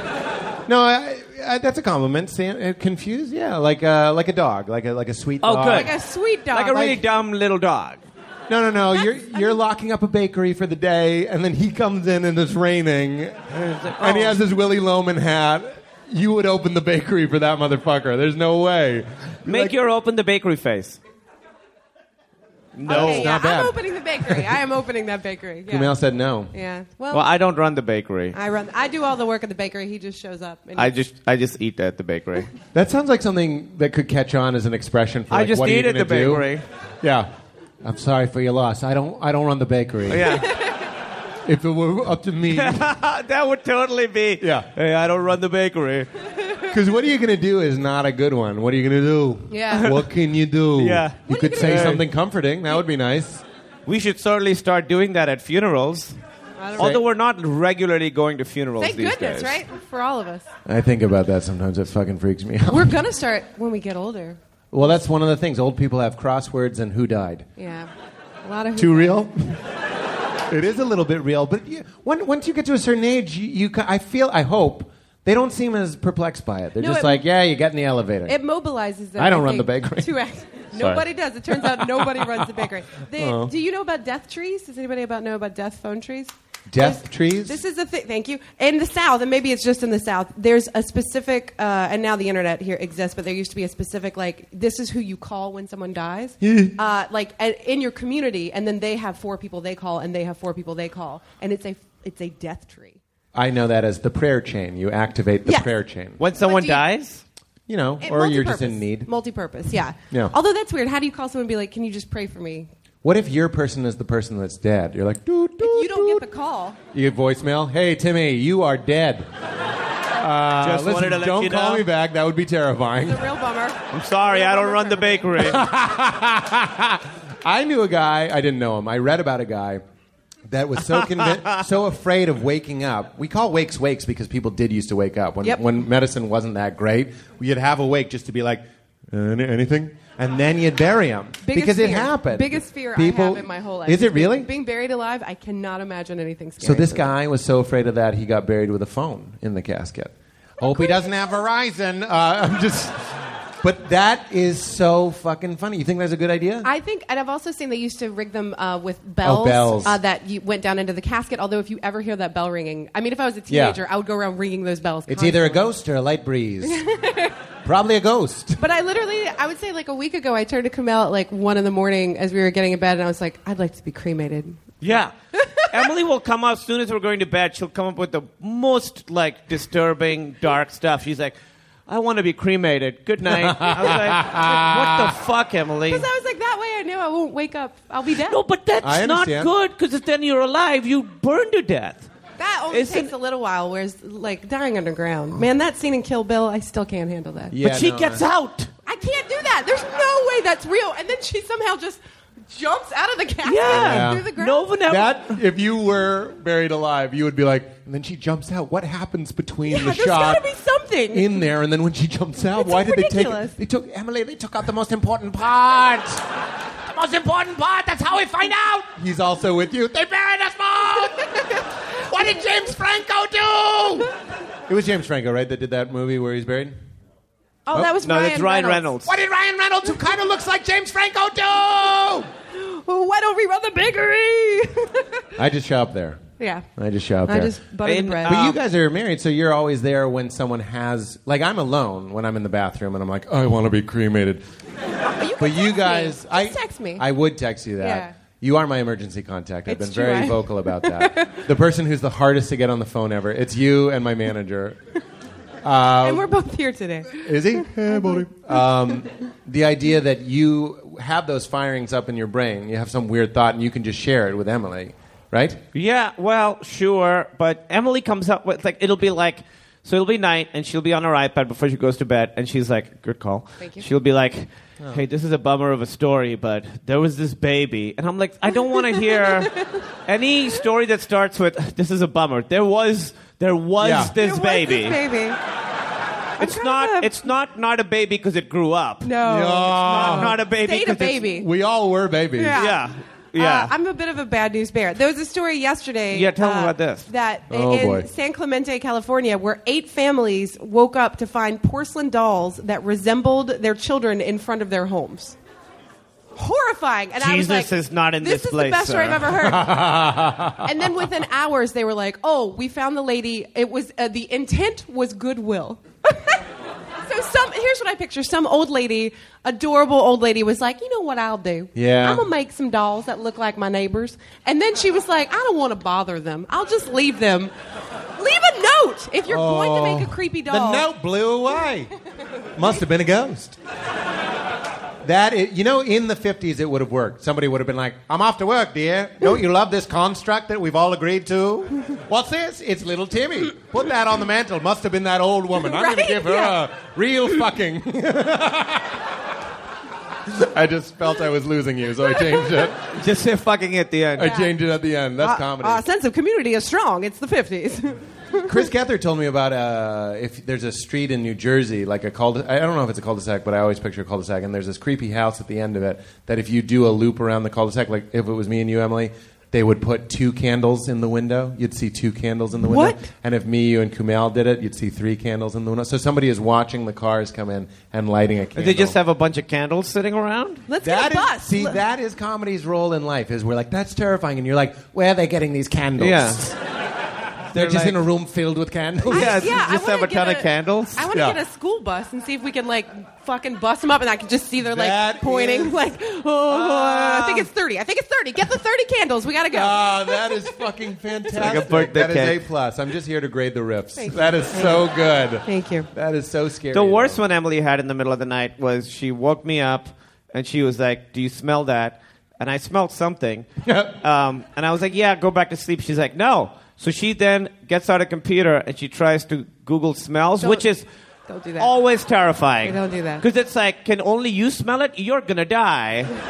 no, I, I, that's a compliment. San, uh, confused, yeah, like uh, like a dog, like a like a sweet. Oh, dog. good. Like a sweet dog. like a really dumb little dog. No, no, no. You're I you're locking up a bakery for the day, and then he comes in and it's raining, and he Oh. has his Willy Loman hat. You would open the bakery for that motherfucker. There's no way. You're Make like, your open the bakery face. no, Okay, it's yeah, not bad. I'm opening the bakery. I am opening that bakery. Yeah. Kumail said no. Yeah. Well, Well, I don't run the bakery. I run. I do all the work at the bakery. He just shows up. And I just I just eat at the bakery. That sounds like something that could catch on as an expression for. I Like, just what are you eat at the gonna do? bakery. Yeah. I'm sorry for your loss. I don't. I don't run the bakery. Yeah, If it were up to me, that would totally be. Yeah. Hey, I don't run the bakery. because what are you gonna do is not a good one. What are you gonna do? Yeah. What can you do? Yeah. You What are could you say gonna do? something comforting. That would be nice. We should certainly start doing that at funerals. I don't know. Although we're not regularly going to funerals Thank these goodness, days. right? For all of us. I think about that sometimes. It fucking freaks me out. We're gonna start when we get older. well, that's one of the things. Old people have crosswords and who died. Yeah. A lot of Too real? it is a little bit real, but you, when, once you get to a certain age, you, you ca- I feel, I hope, they don't seem as perplexed by it. They're No, just it- like, yeah, you got in the elevator. It mobilizes them. I don't run think, the bakery. To act. Nobody does. It turns out nobody runs the bakery. They, Oh. Do you know about death trees? Does anybody about know about death phone trees? Death This- trees? This is a thing. Thank you. In the South, and maybe it's just in the South. There's a specific, uh, and now the internet here exists, but there used to be a specific like this is who you call when someone dies, uh, like a- in your community, and then they have four people they call, and they have four people they call, and it's a it's a death tree. I know that as the prayer chain. You activate the Yes. prayer chain. When someone do you- dies, You know, It- or you're just multi-purpose. in need. Multi-purpose, yeah. Yeah. Although that's weird. How do you call someone and be like, "Can you just pray for me?" What if your person is the person that's dead? You're like, doo, doo, You don't doo. get the call. You get voicemail. Hey, Timmy, you are dead. Uh, Just wanted to let don't you call know. me back. That would be terrifying. It's a real bummer. I'm sorry, I don't run the bakery. I knew a guy. I didn't know him. I read about a guy that was so convi- so afraid of waking up. We call wakes wakes because people did used to wake up when Yep. when medicine wasn't that great. You'd have a wake just to be like "Any- anything, and then you'd bury him Biggest because it fear. happened. Biggest fear I have in my whole life. Is it really? Being buried alive, I cannot imagine anything scary. so this guy was so afraid of that he got buried with a phone in the casket. Hope he doesn't have Verizon. Uh, I'm just. But that is so fucking funny. You think that's a good idea? I think, and I've also seen they used to rig them uh, with bells, Oh, bells. Uh, that you went down into the casket. Although, if you ever hear that bell ringing, I mean, if I was a Yeah. teenager, I would go around ringing those bells. it's either a constantly. ghost or a light breeze. Probably a ghost. But I literally, I would say like a week ago, I turned to Camille at like one in the morning as we were getting in bed, and I was like, I'd like to be cremated. Yeah. Emily will come up as soon as we're going to bed. She'll come up with the most like disturbing, dark stuff. She's like, "I want to be cremated. Good night." I was like, "What the fuck, Emily?" Because I was like, that way I knew I won't wake up. I'll be dead. No, but I that's not understand. good because then you're alive. You burn to death. that only Isn't- Mm. takes a little while. Whereas like dying underground, man, that scene in Kill Bill, I still can't handle that. Yeah, but she no, gets I- out. I can't do that. There's no way that's real. And then she somehow just jumps out of the casket Yeah. through the ground. No one ever. That if you were buried alive, you would be like, and then she jumps out. What happens between yeah, the there's shot gotta be something. in there and then when she jumps out? It's why so did ridiculous. they take? They took Emily. They took out the most important part. the most important part. That's how we find out. He's also with you. They buried us both. what did James Franco do? It was James Franco, right? That did that movie where he's buried. oh, that was no, Ryan that's Ryan Reynolds. What did Ryan Reynolds, who kind of looks like James Franco, do? Well, why don't we run the bakery? I just shop there. yeah. I just shop I there. just buttered In, the bread. uh, But you Um, guys are married, so you're always there when someone has. Like, I'm alone when I'm in the bathroom and I'm like, I want to be cremated. But you, can But you text guys. me. I, Just text me. I would text you that. Yeah. You are my emergency contact. I've It's been true, very I- vocal about that. the person who's the hardest to get on the phone ever. It's you and my manager. Uh, and we're both here today. Is he? Hey, buddy. Um, the idea that you have those firings up in your brain, you have some weird thought, and you can just share it with Emily, right? Yeah, well, sure, but Emily comes up with like it'll be like so it'll be night and she'll be on her iPad before she goes to bed and she's like, "Good call." Thank you. She'll be like, Oh. "Hey, this is a bummer of a story, but there was this baby." And I'm like, "I don't want to hear any story that starts with this is a bummer. There was there was Yeah. this It was baby. this baby. It's trying not to- it's not not a baby because it grew up. No. Not, not a baby Date a 'cause it's- baby. We all were babies. Yeah. Yeah. Yeah. Uh, I'm a bit of a bad news bear. There was a story yesterday. Yeah, tell them uh, about this. That Oh, in boy. San Clemente, California, where eight families woke up to find porcelain dolls that resembled their children in front of their homes. Horrifying. And I was Jesus like, is not in this is place, the best story sir." I've ever heard. and then within hours, they were like, "Oh, we found the lady. It was uh, the intent was goodwill." So some here's what I picture: some old lady, adorable old lady, was like, "You know what I'll do? Yeah. I'm gonna make some dolls that look like my neighbors." And then she was like, "I don't want to bother them. I'll just leave them. Leave a note if you're going to make a creepy doll." Oh, The note blew away. Must have been a ghost. That i you know, in the 50s, it would have worked. Somebody would have been like, I'm off to work, dear. Don't you love this construct that we've all agreed to? What's this? It's little Timmy. Put that on the mantle. Must have been that old woman. I'm going to Right? give her Yeah. a real fucking. I just felt I was losing you, so I changed it. Just say fucking at the end. I changed it at the end. That's Uh, comedy. Our sense of community is strong. It's the 50s. Chris Gethard told me about uh, if there's a street in New Jersey, like a cul I don't know if it's a cul-de-sac, but I always picture a cul-de-sac, and there's this creepy house at the end of it that if you do a loop around the cul-de-sac, like if it was me and you, Emily, they would put two candles in the window. You'd see two candles in the window. What? And if me, you, and Kumail did it, you'd see three candles in the window. So somebody is watching the cars come in and lighting a candle. They just have a bunch of candles sitting around. Let's That get a is- bus. see, L- that is comedy's role in life. Is we're like, that's terrifying, and you're like, where are they getting these candles? Yeah. They're, just like- in a room filled with candles. Yeah, yeah, I just wanna have a get ton of candles. I want to Yeah. get a school bus and see if we can like fucking bust them up, and I can just see they're like That pointing, is- like, oh, I Ah. think it's thirty. I think it's thirty. Get the thirty candles. We gotta go. Ah, that is fucking fantastic. like a birthday That is cake. A plus. I'm just here to grade the riffs. Thank you. That is so good. Thank you. That is so scary. The worst though. one Emily had in the middle of the night was she woke me up and she was like, Do you smell that? And I smelled something. um, and I was like, Yeah, go back to sleep. She's like, No. So she then gets out a computer and she tries to Google smells, Don't- which is don't do that. always terrifying. Don't do that. Because it's like, Can only you smell it? You're going to die.